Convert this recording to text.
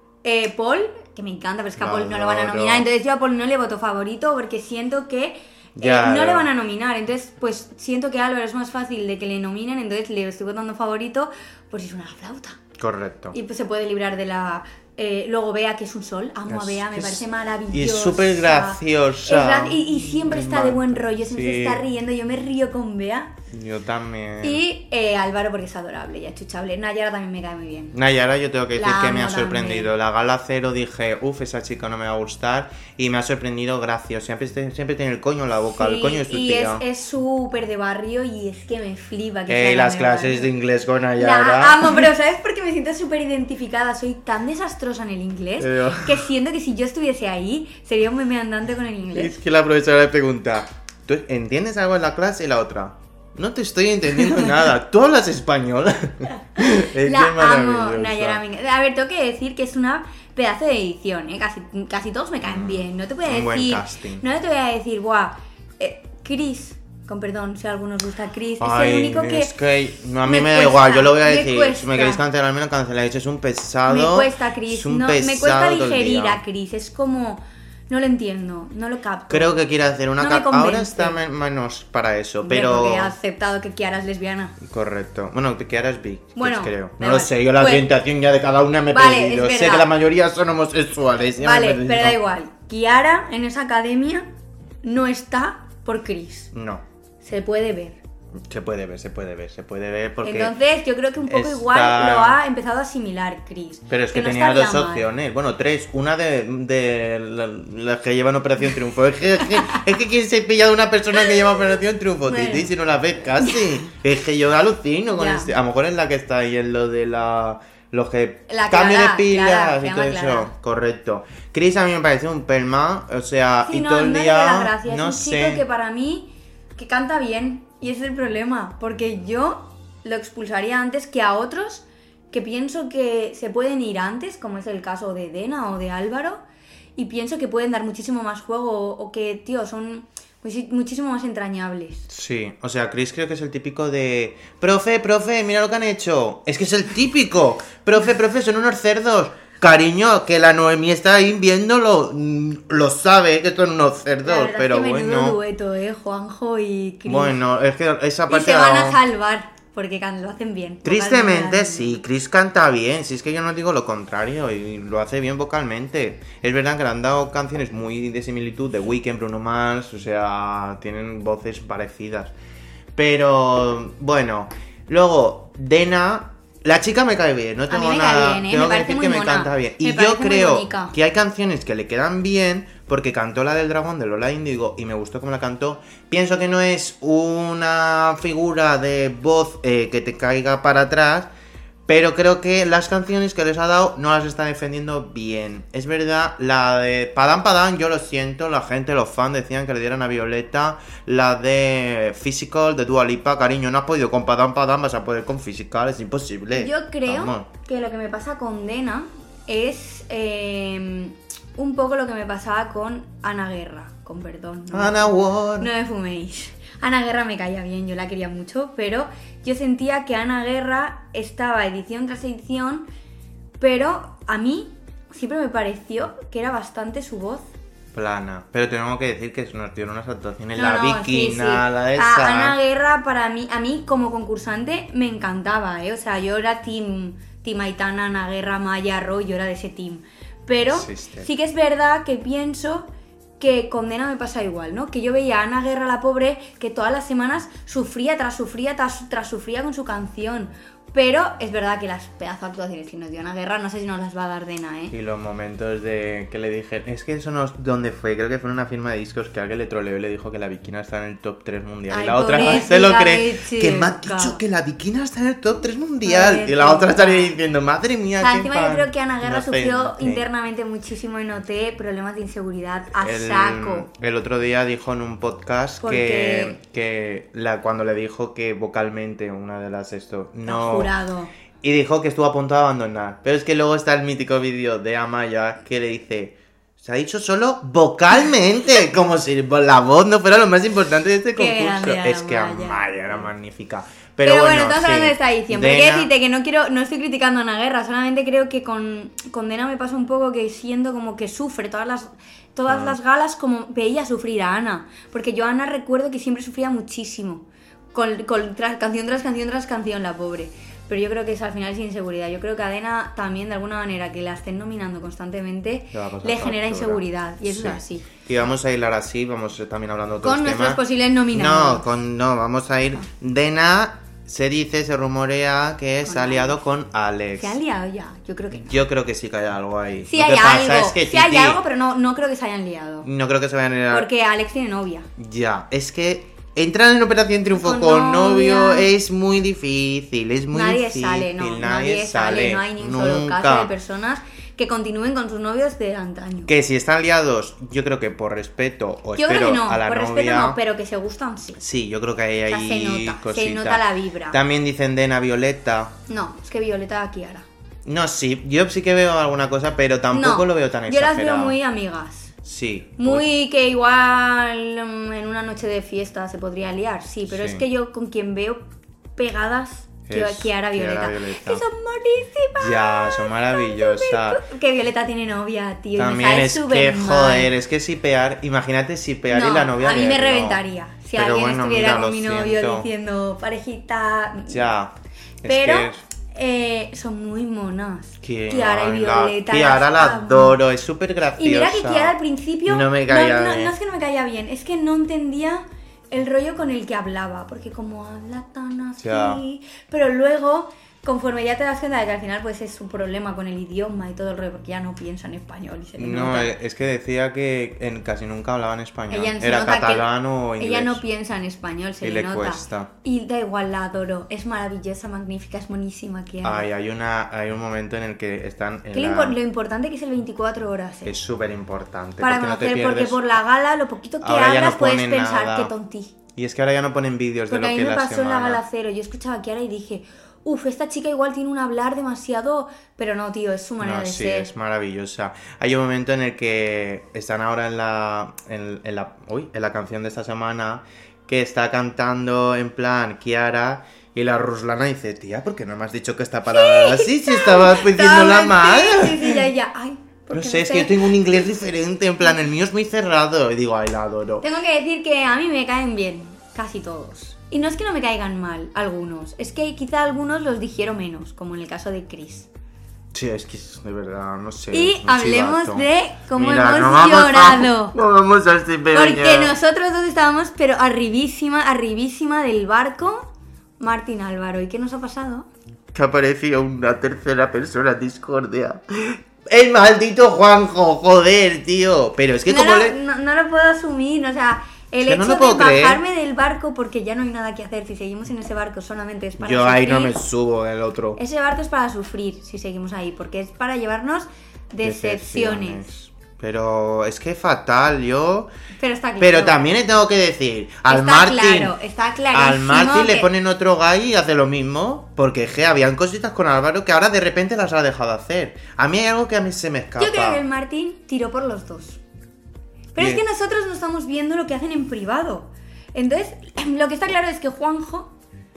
eh, Paul, que me encanta, pero es que a No, Paul no, no, lo van a no. nominar. Entonces yo a Paul no le voto favorito porque siento que eh, Ya, no ya. le van a nominar. Entonces, pues siento que a Álvaro es más fácil de que le nominen, entonces le estoy votando favorito por si es una flauta. Correcto. Y pues se puede librar de la. eh, luego Bea, que es un sol. Amo a Es Bea, que me es- parece maravillosa. y es súper graciosa. Es gra- y, y siempre Es está de mal- buen rollo, siempre se sí. está riendo. Yo me río con Bea. Yo también. Y eh, Álvaro, porque es adorable y achuchable. Nayara también me cae muy bien. Nayara, yo tengo que decir La que me ha amo sorprendido. La gala cero dije, uff, esa chica no me va a gustar. Y me ha sorprendido, gracias. Siempre, te- siempre tiene el coño en la boca, el Sí, coño es tu y tía. es- es súper de barrio y es que me flipa. Que Ey, sea la las de clases barrio. de inglés con Nayara. La amo, pero ¿sabes por qué me siento súper identificada? Soy tan desastrosa en el inglés Yo. que siento que si yo estuviese ahí sería un meme andante con el Es inglés. que la profesora le pregunta, ¿tú entiendes algo en la clase? Y la otra, no te estoy entendiendo nada, ¿tú hablas español? es que es La amo, maravillosa. Nayara Minguez. A ver, tengo que decir que es una pedazo de edición, ¿eh? Casi, casi todos me caen bien. No te voy a Mm, un buen decir. casting. No te voy a decir, guau. eh, Chris, con perdón, si a algunos gusta Chris, es Ay, el único que. es que a mí me me, da cuesta, igual, yo lo voy a me decir. si cuesta. me queréis cancelar, me lo canceláis. Es un pesado. me cuesta Chris. Es un no, me cuesta pesado todo el digerir día. a Chris. Es como. No lo entiendo, no lo capto. Creo que quiere hacer una No me capa. Ahora convence. está men- menos para eso, Hombre, pero. Porque ha aceptado que Kiara es lesbiana. Correcto. Bueno, que ahora es bi, Bueno, creo. da No lo igual. sé, yo la Pues- orientación ya de cada una me he Vale, perdido. es Sé verdad. que la mayoría son homosexuales. ya me he Vale, perdido. pero da igual. Kiara en esa academia no está por Chris. No, Se puede ver. se puede ver, se puede ver, se puede ver porque... Entonces, yo creo que un poco está- igual lo ha empezado a asimilar Chris. Pero es que, no tenía estaría dos mal. opciones, bueno, tres. Una de, de la- las que llevan Operación Triunfo. Es que, es que, es que quién se pilla de una persona que lleva Operación Triunfo, Bueno. Titi, si no la ves casi. Es que yo alucino con Ya. este. A lo mejor es la que está ahí en lo de la. Los que La cambio de Clara, pilas Clara, se y llama todo Clara. eso. Correcto. Chris a mí me parece un pelma, o sea, Sí, y no, todo el no le día. veo la gracia. no es un sé. chico que para mí que canta bien y ese es el problema, porque yo lo expulsaría antes que a otros que pienso que se pueden ir antes, como es el caso de Dena o de Álvaro, y pienso que pueden dar muchísimo más juego o, o que, tío, son muchi- muchísimo más entrañables. Sí, o sea, Chris creo que es el típico de. Profe, profe, mira lo que han hecho. Es que es el típico. Profe, profe, son unos cerdos. Cariño, que la Noemí está ahí viéndolo. mm, Lo sabe que son unos La cerdos, verdad pero es que menudo bueno. dueto, eh, Juanjo y Cris. Bueno, es que esa y parte. se van a no. salvar porque can- lo hacen bien. Tristemente vocalmente. sí, Chris canta bien, si es que yo no digo lo contrario, y lo hace bien vocalmente. Es verdad que le han dado canciones muy de similitud, de Weekend, Bruno Mars, o sea, tienen voces parecidas. Pero bueno, luego, Dena, la chica me cae bien, no tengo mí me cae nada, bien, ¿eh? tengo Me que parece decir muy que me mona. canta bien. Y Me yo parece muy creo bonica. que hay canciones que le quedan bien, porque cantó la del dragón de Lola Índigo y me gustó cómo la cantó. Pienso que no es una figura de voz eh, que te caiga para atrás, pero creo que las canciones que les ha dado no las está defendiendo bien. Es verdad, la de Padán Padán, yo lo siento, la gente, los fans decían que le dieran a Violeta. La de Physical, de Dua Lipa, cariño, no has podido con Padán Padán, vas a poder con Physical, es imposible. Yo creo Vamos. que lo que me pasa con Dena es eh, un poco lo que me pasaba con Ana Guerra, con perdón. ¿no? Ana Ward. No me fuméis. Ana Guerra me caía bien, yo la quería mucho, pero yo sentía que Ana Guerra estaba edición tras edición, pero a mí siempre me pareció que era bastante su voz. plana. Pero tenemos que decir que nos dieron unas actuaciones. No, la no, sí, sí. Bikina, la de A- esa. Ana Guerra para mí, a mí como concursante me encantaba, ¿eh? O sea, yo era team, team Aitana, Ana Guerra, Maya, Arroyo, yo era de ese team. Pero Sister. sí que es verdad que pienso que con Dena me pasa igual, ¿no? Que yo veía a Ana Guerra, la pobre, que todas las semanas sufría, tras sufría, tras, tras sufría con su canción. Pero es verdad que las pedazo de actuaciones que nos dio Ana Guerra, no sé si nos las va a dar Dena, ¿eh? Y los momentos de que le dije, es que eso no es donde fue, creo que fue en una firma de discos que alguien le troleó y le dijo que la Bikina está en el top 3 mundial. Ay, y la otra no pobrecita se lo cree. mi Que me ha chica. dicho que la Bikina está en el top 3 mundial. y la Pobrecita. otra estaría diciendo, madre mía, O sea, qué Ah, encima yo fan". creo que Ana Guerra No sé, sufrió no sé. internamente muchísimo y noté problemas de inseguridad a El- saco. El otro día dijo en un podcast que, Porque- que la, cuando le dijo que vocalmente una de las esto no, Jurado. Y dijo que estuvo a punto de abandonar. Pero es que luego está el mítico vídeo de Amaya que le dice. Se ha dicho solo vocalmente, como si la voz no fuera lo más importante de este Qué concurso. grande Es que Amaya. Amaya era magnífica. Pero, bueno, estamos hablando de esta edición. Porque quiero decirte que no quiero, no estoy criticando a Ana Guerra, solamente creo que con, con Dena me pasa un poco que siendo como que sufre todas las todas Ah. las galas como veía sufrir a Ana. Porque yo a Ana recuerdo que siempre sufría muchísimo. Con, con tras- canción tras canción tras canción, la pobre. Pero yo creo que es al final es inseguridad. Yo creo que a Dena también, de alguna manera, que la estén nominando constantemente, Le va a pasar le factura. genera inseguridad. Y eso Sí. es así. Y vamos a hilar así, vamos también hablando de otros Con nuestros temas. posibles nominados. No, con, no, vamos a ir. Dena se dice, se rumorea que Con se ha liado con Alex. ¿Se ha liado ya? Yo creo que no. Yo creo que sí que hay algo ahí. Sí Lo que hay pasa algo, es que sí hay Titi algo, pero no, no creo que se hayan liado. No creo que se vayan a liar. Porque Alex tiene novia. Ya, es que entrar en Operación Triunfo Con con, novio novia. es muy difícil, es muy nadie difícil. sale, no, nadie, sale, no hay ni un solo nunca. caso de personas que continúen con sus novios de antaño. Que si están liados, yo creo que por respeto o Yo espero creo que no, Pues a la por novia. respeto no, pero que se gustan sí. Sí, yo creo que hay sea, ahí se nota, se cosita. nota la vibra. También dicen Dena Violeta. No, es que Violeta a Kiara. No, sí, yo sí que veo alguna cosa, pero tampoco no, lo veo tan Yo las exagerado. veo muy amigas. Sí. Muy que igual mm, en una noche de fiesta se podría liar, sí, pero Sí. es que yo con quien veo pegadas que Es Kiara Kiara Violeta, Violeta. que son monísimas. pues, Ya, son maravillosas. Que Violeta tiene novia, tío. y me También sabe es que, súper mal. joder, es que sipear, imagínate sipear y No, la novia a mí de me él, no. reventaría si Pero alguien bueno, estuviera mira, con lo mi novio siento. diciendo parejita. Ya. es Pero que- eh, son muy monas. que Kiara y ay, la- Violeta. Kiara las la amo. adoro, es súper graciosa. Y mira que Kiara al principio. No me caía no, no, bien. no es que no me caía bien, es que no entendía el rollo con el que hablaba. Porque como habla tan así. Ya. Pero luego. Conforme ya te das cuenta de que al final pues es un problema con el idioma y todo el rollo, porque ya no piensa en español y se le No, eh, nota. es que decía que en, casi nunca hablaba en español. Ella se Era nota que catalano o inglés. Ella no piensa en español, se Y le, le nota. cuesta. Y da igual, la adoro. Es maravillosa, magnífica, es buenísima. Kiara. Ay, hay, una, hay un momento en el que están. En Que lo, la- impor- lo importante que es el 24 horas. eh, Es súper importante. Para porque no te conocer, porque pierdes- por la gala, lo poquito que Ahora ya no hablas, puedes ponen pensar nada. que tontí. Y es que ahora ya no ponen vídeos de Porque lo a mí que me la pasó en la semana. gala cero. Yo escuchaba a Kiara y dije, uff, esta chica igual tiene un hablar demasiado. Pero no, tío, es su manera No, de sí, ser. es maravillosa. Hay un momento en el que están ahora en la, en, en la, uy, en la canción de esta semana que está cantando en plan Kiara y la Ruslana dice, tía, ¿por qué no me has dicho que esta palabra así? Si estabas diciéndola la mal. Sí, sí, ya, ya. Ay, ¿por No qué sé, es que yo tengo un inglés diferente, en plan, el mío es muy cerrado. Y digo, ay, la adoro. Tengo que decir que a mí me caen bien, casi todos. Y no es que no me caigan mal algunos, es que quizá algunos los dijeron menos, como en el caso de Chris. Sí, es que es de verdad, no sé. Y es un hablemos chivato. de cómo Mira, hemos no vamos a- llorado. no vamos a este Porque pequeño. nosotros dos estábamos, pero arribísima, arribísima del barco, Martín Álvaro. ¿Y qué nos ha pasado? que apareció una tercera persona discordia. El maldito Juanjo, joder, tío. Pero es que no, como lo, le... no- no lo puedo asumir, o sea, el Es que hecho no lo puedo de creer. bajarme del barco porque ya no hay nada que hacer. Si seguimos en ese barco solamente es para Yo ahí no me sufrir. subo el otro. Ese barco es para sufrir si seguimos ahí, porque es para llevarnos decepciones. Decepciones. Pero es que fatal, yo. Pero está claro. Pero también le tengo que decir, al Está Martín. claro, está clarísimo Al Martín le que- ponen otro gay y hace lo mismo. Porque je, habían cositas con Álvaro que ahora de repente las ha dejado hacer. A mí hay algo que a mí se me escapa. Yo creo que el Martín tiró por los dos. Pero es Bien. que nosotros no estamos viendo lo que hacen en privado. Entonces, lo que está claro es que Juanjo